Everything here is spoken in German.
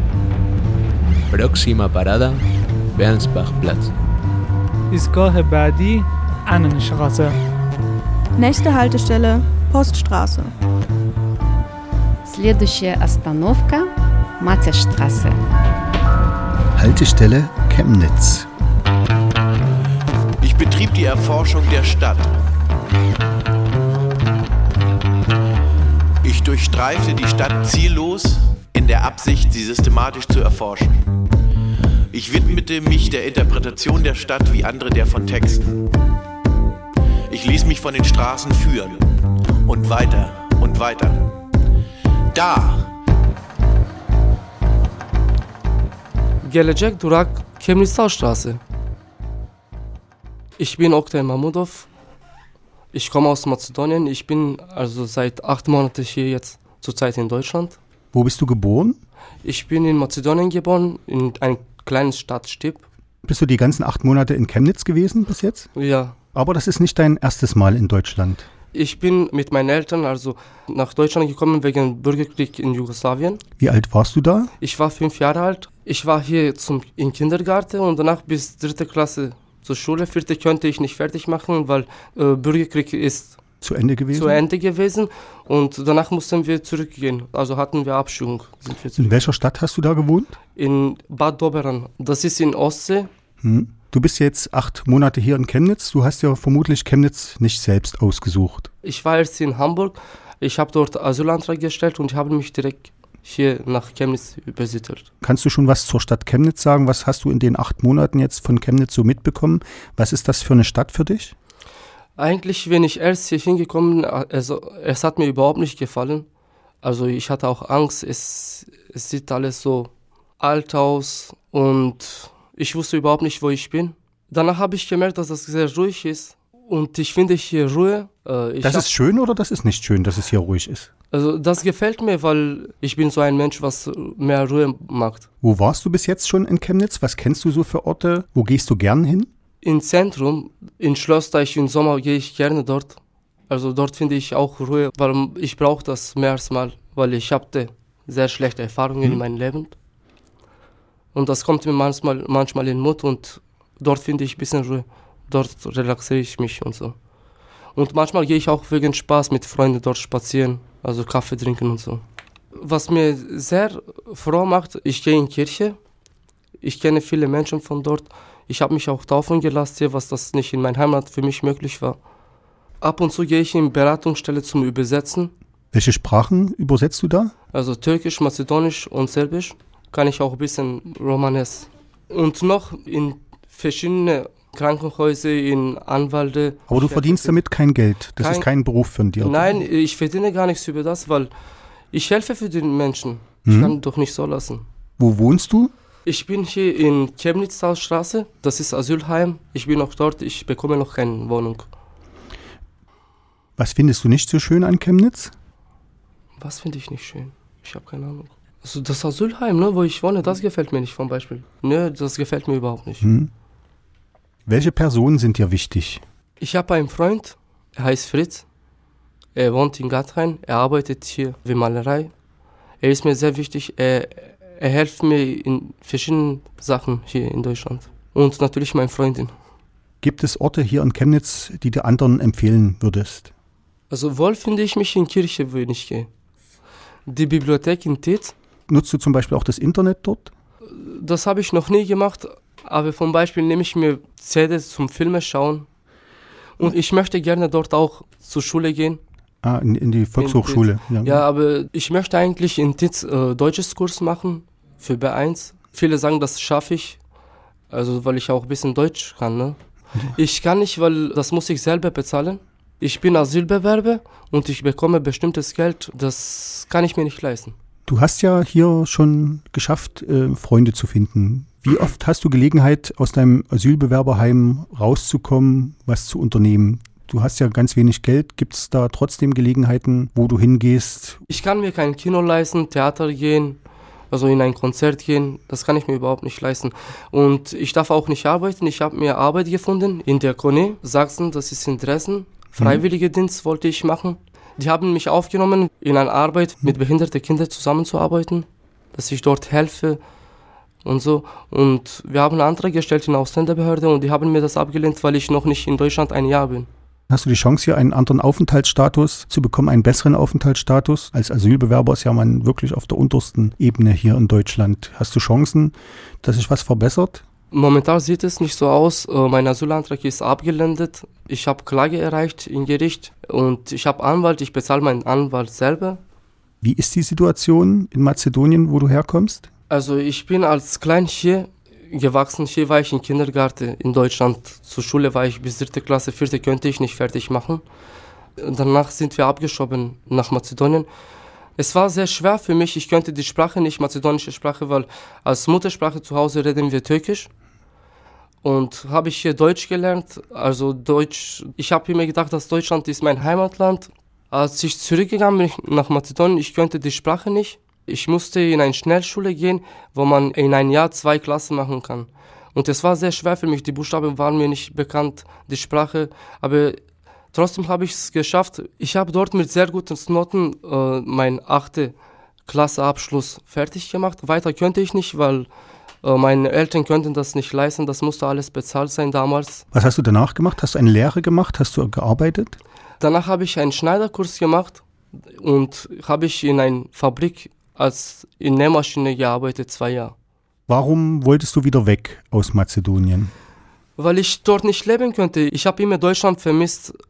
Proxima Parada, Bernsbachplatz. ایستگاه Badi, Annenstraße. Nächste Haltestelle Poststraße. Следующая остановка Matterstraße. Haltestelle Chemnitz. Ich betrieb die Erforschung der Stadt. Ich durchstreifte die Stadt ziellos in der Absicht, sie systematisch zu erforschen. Ich widmete mich der Interpretation der Stadt wie andere der von Texten. Ich ließ mich von den Straßen führen und weiter und weiter. Da, Gelecek durak Chemnitzer Ich bin Oktay Mahmudov. Ich komme aus Mazedonien. Ich bin also seit acht Monaten hier jetzt zurzeit in Deutschland. Wo bist du geboren? Ich bin in Mazedonien geboren, in einer kleinen Stadt Stip. Bist du die ganzen acht Monate in Chemnitz gewesen bis jetzt? Ja. Aber das ist nicht dein erstes Mal in Deutschland. Ich bin mit meinen Eltern also nach Deutschland gekommen wegen Bürgerkrieg in Jugoslawien. Wie alt warst du da? Ich war fünf Jahre alt. Ich war hier zum, im Kindergarten und danach bis dritte Klasse zur Schule. Vierte könnte ich nicht fertig machen, weil äh, Bürgerkrieg ist Zu Ende gewesen? zu Ende gewesen und danach mussten wir zurückgehen. Also hatten wir Abschiebung. Wir In welcher Stadt hast du da gewohnt? In Bad Doberan. Das ist in Ostsee. Hm. Du bist jetzt acht Monate hier in Chemnitz. Du hast ja vermutlich Chemnitz nicht selbst ausgesucht. Ich war erst in Hamburg. Ich habe dort Asylantrag gestellt und habe mich direkt hier nach Chemnitz übersiedelt. Kannst du schon was zur Stadt Chemnitz sagen? Was hast du in den acht Monaten jetzt von Chemnitz so mitbekommen? Was ist das für eine Stadt für dich? Eigentlich, wenn ich erst hier hingekommen also, es hat mir überhaupt nicht gefallen. Also ich hatte auch Angst, es, es sieht alles so alt aus und ich wusste überhaupt nicht, wo ich bin. Danach habe ich gemerkt, dass es sehr ruhig ist und ich finde hier Ruhe. Äh, ich Das ist schön oder das ist nicht schön, dass es hier ruhig ist? Also das gefällt mir, weil ich bin so ein Mensch, was mehr Ruhe mag. Wo warst du bis jetzt schon in Chemnitz? Was kennst du so für Orte? Wo gehst du gern hin? Im Zentrum, in Schlossteich im Sommer gehe ich gerne dort. Also dort finde ich auch Ruhe, weil ich brauche das mehr als mal, weil ich hatte sehr schlechte Erfahrungen in Mhm. meinem Leben. Und das kommt mir manchmal, manchmal in Mut und dort finde ich ein bisschen Ruhe. Dort relaxiere ich mich und so. Und manchmal gehe ich auch wegen Spaß mit Freunden dort spazieren, also Kaffee trinken und so. Was mir sehr froh macht, ich gehe in die Kirche. Ich kenne viele Menschen von dort. Ich habe mich auch taufen gelassen hier, was das nicht in meiner Heimat für mich möglich war. Ab und zu gehe ich in Beratungsstelle zum Übersetzen. Welche Sprachen übersetzt du da? Also Türkisch, Mazedonisch und Serbisch. Kann ich auch ein bisschen Romanes. Und noch in verschiedene Krankenhäuser, in Anwälte. Aber du verdienst damit kein Geld. Das Kein- ist kein Beruf von dir. Nein, ich verdiene gar nichts über das, weil ich helfe für die Menschen. Ich Mhm. kann doch nicht so lassen. Wo wohnst du? Ich bin hier in Chemnitzstraße, das ist Asylheim. Ich bin noch dort, ich bekomme noch keine Wohnung. Was findest du nicht so schön an Chemnitz? Was finde ich nicht schön? Ich habe keine Ahnung. Also das Asylheim, ne, wo ich wohne, das gefällt mir nicht zum Beispiel. Ne, das gefällt mir überhaupt nicht. Hm? Welche Personen sind dir wichtig? Ich habe einen Freund, er heißt Fritz. Er wohnt in Gathain, er arbeitet hier wie Malerei. Er ist mir sehr wichtig, er, er hilft mir in verschiedenen Sachen hier in Deutschland. Und natürlich meine Freundin. Gibt es Orte hier in Chemnitz, die du anderen empfehlen würdest? Also wohl finde ich mich in Kirche, wenn ich gehe. Die Bibliothek in Titz, Nutzt du zum Beispiel auch das Internet dort? das habe ich noch nie gemacht, aber zum Beispiel nehme ich mir CDs zum Filme schauen. Und ich möchte gerne dort auch zur Schule gehen. Ah, in, in die Volkshochschule. Ja. Ja, aber ich möchte eigentlich in Titz äh, deutsches Kurs machen für B1. Viele sagen, das schaffe ich, also weil ich auch ein bisschen Deutsch kann. Ne? Ich kann nicht, weil das muss ich selber bezahlen. Ich bin Asylbewerber und ich bekomme bestimmtes Geld, das kann ich mir nicht leisten. Du hast ja hier schon geschafft, äh, Freunde zu finden. Wie oft hast du Gelegenheit, aus deinem Asylbewerberheim rauszukommen, was zu unternehmen? Du hast ja ganz wenig Geld. Gibt es da trotzdem Gelegenheiten, wo du hingehst? Ich kann mir kein Kino leisten, Theater gehen, also in ein Konzert gehen, das kann ich mir überhaupt nicht leisten. Und ich darf auch nicht arbeiten. Ich habe mir Arbeit gefunden in der Kone, Sachsen, das ist in Dresden. Freiwillige Dienst wollte ich machen. Die haben mich aufgenommen, in einer Arbeit mit behinderten Kindern zusammenzuarbeiten, dass ich dort helfe und so. Und wir haben einen Antrag gestellt in der Ausländerbehörde und die haben mir das abgelehnt, weil ich noch nicht in Deutschland ein Jahr bin. Hast du die Chance, hier einen anderen Aufenthaltsstatus zu bekommen, einen besseren Aufenthaltsstatus? Als Asylbewerber ist ja man wirklich auf der untersten Ebene hier in Deutschland. Hast du Chancen, dass sich was verbessert? Momentan sieht es nicht so aus. Äh, Mein Asylantrag ist abgelendet. Ich habe Klage erreicht im Gericht und ich habe Anwalt. Ich bezahle meinen Anwalt selber. Wie ist die Situation in Mazedonien, wo du herkommst? Also ich bin als Klein hier gewachsen. Hier war ich im Kindergarten in Deutschland. Zur Schule war ich bis dritte Klasse, vierte könnte ich nicht fertig machen. Danach sind wir abgeschoben nach Mazedonien. Es war sehr schwer für mich. Ich könnte die Sprache nicht, mazedonische Sprache, weil als Muttersprache zu Hause reden wir Türkisch. Und habe ich hier Deutsch gelernt. Also Deutsch, ich habe immer gedacht, dass Deutschland ist mein Heimatland. Als ich zurückgegangen bin nach Mazedonien, ich könnte die Sprache nicht. Ich musste in eine Schnellschule gehen, wo man in ein Jahr zwei Klassen machen kann. Und es war sehr schwer für mich. Die Buchstaben waren mir nicht bekannt, die Sprache. Aber trotzdem habe ich es geschafft. Ich habe dort mit sehr guten Noten äh, meinen achte Klasseabschluss fertig gemacht. Weiter könnte ich nicht, weil äh, meine Eltern könnten das nicht leisten. Das musste alles bezahlt sein damals. Was hast du danach gemacht? Hast du eine Lehre gemacht? Hast du gearbeitet? Danach habe ich einen Schneiderkurs gemacht und habe ich in einer Fabrik als in Nähmaschine gearbeitet, zwei Jahre. Warum wolltest du wieder weg aus Mazedonien? Weil ich dort nicht leben könnte. Ich habe immer Deutschland vermisst